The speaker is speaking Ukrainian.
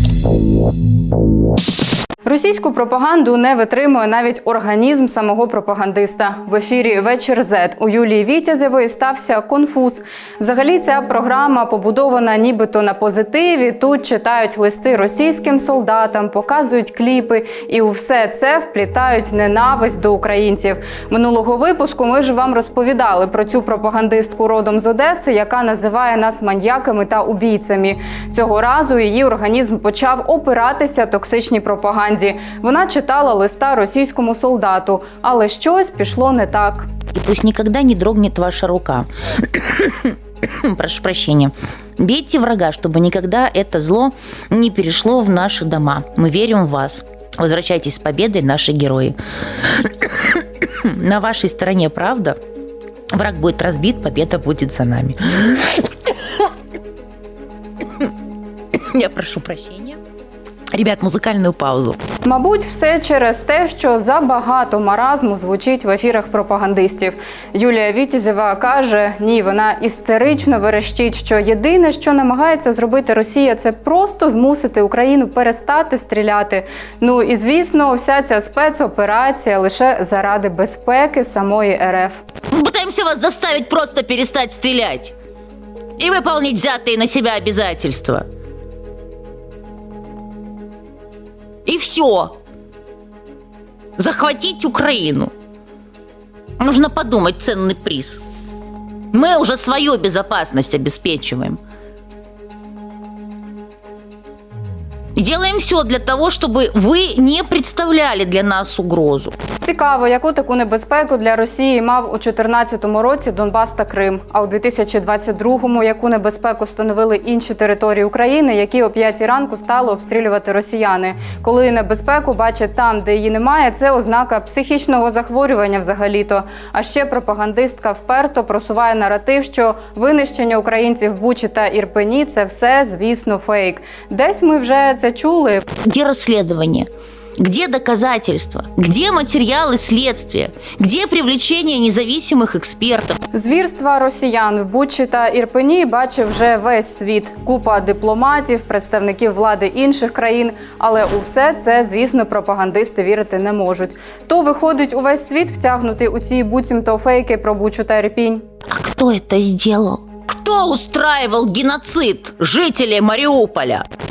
Російську пропаганду не витримує навіть організм самого пропагандиста. В ефірі Вечір Z у Юлії Вітязевої стався конфуз. Взагалі, ця програма побудована нібито на позитиві. Тут читають листи російським солдатам, показують кліпи, і у все це вплітають ненависть до українців. Минулого випуску ми ж вам розповідали про цю пропагандистку родом з Одеси, яка називає нас маньяками та убійцями. Цього разу її організм почав опиратися токсичній пропаганді. Вона читала листа російському солдату, але щось пішло не так. И пусть никогда не дрогнет ваша рука. Прошу прощения. Бейте врага, чтобы никогда это зло не перешло в наши дома. Мы верим в вас. Возвращайтесь с победой, наши герои. На вашей стороне правда. Враг будет разбит, победа будет за нами. Я прошу прощения. Ребят, музикальну паузу. Мабуть, все через те, що забагато маразму звучить в ефірах пропагандистів. Юлія Вітізева каже: ні, вона істерично верещить, що єдине, що намагається зробити Росія, це просто змусити Україну перестати стріляти. Ну і звісно, вся ця спецоперація лише заради безпеки самої РФ. Ми намагаємося вас заставить, просто перестати стріляти і виконати взяті на себе обов'язки. И все. Захватить Украину. Нужно подумать ценный приз. Мы уже свою безопасность обеспечиваем. Делаем все для того, чтобы вы не представляли для нас угрозу. Цікаво, яку таку небезпеку для Росії мав у 2014 році Донбас та Крим. А у 2022-му яку небезпеку становили інші території України, які о 5 ранку стали обстрілювати росіяни. Коли небезпеку бачать там, де її немає, це ознака психічного захворювання взагалі-то. А ще пропагандистка вперто просуває наратив, що винищення українців Бучі та Ірпені це все, звісно, фейк. Десь ми вже це чули. Где расследование? Где доказательства? Где матеріали, следствия? Где привлечение независимих експертів? Звірства росіян в Бучі та Ірпені бачив вже весь світ. Купа дипломатів, представників влади інших країн. Але у все це, звісно, пропагандисти вірити не можуть. То виходить увесь світ втягнути у ці буцімто фейки про Бучу та Ірпінь. А хто це зробив? Хто устраював геноцид Жителі Маріуполя.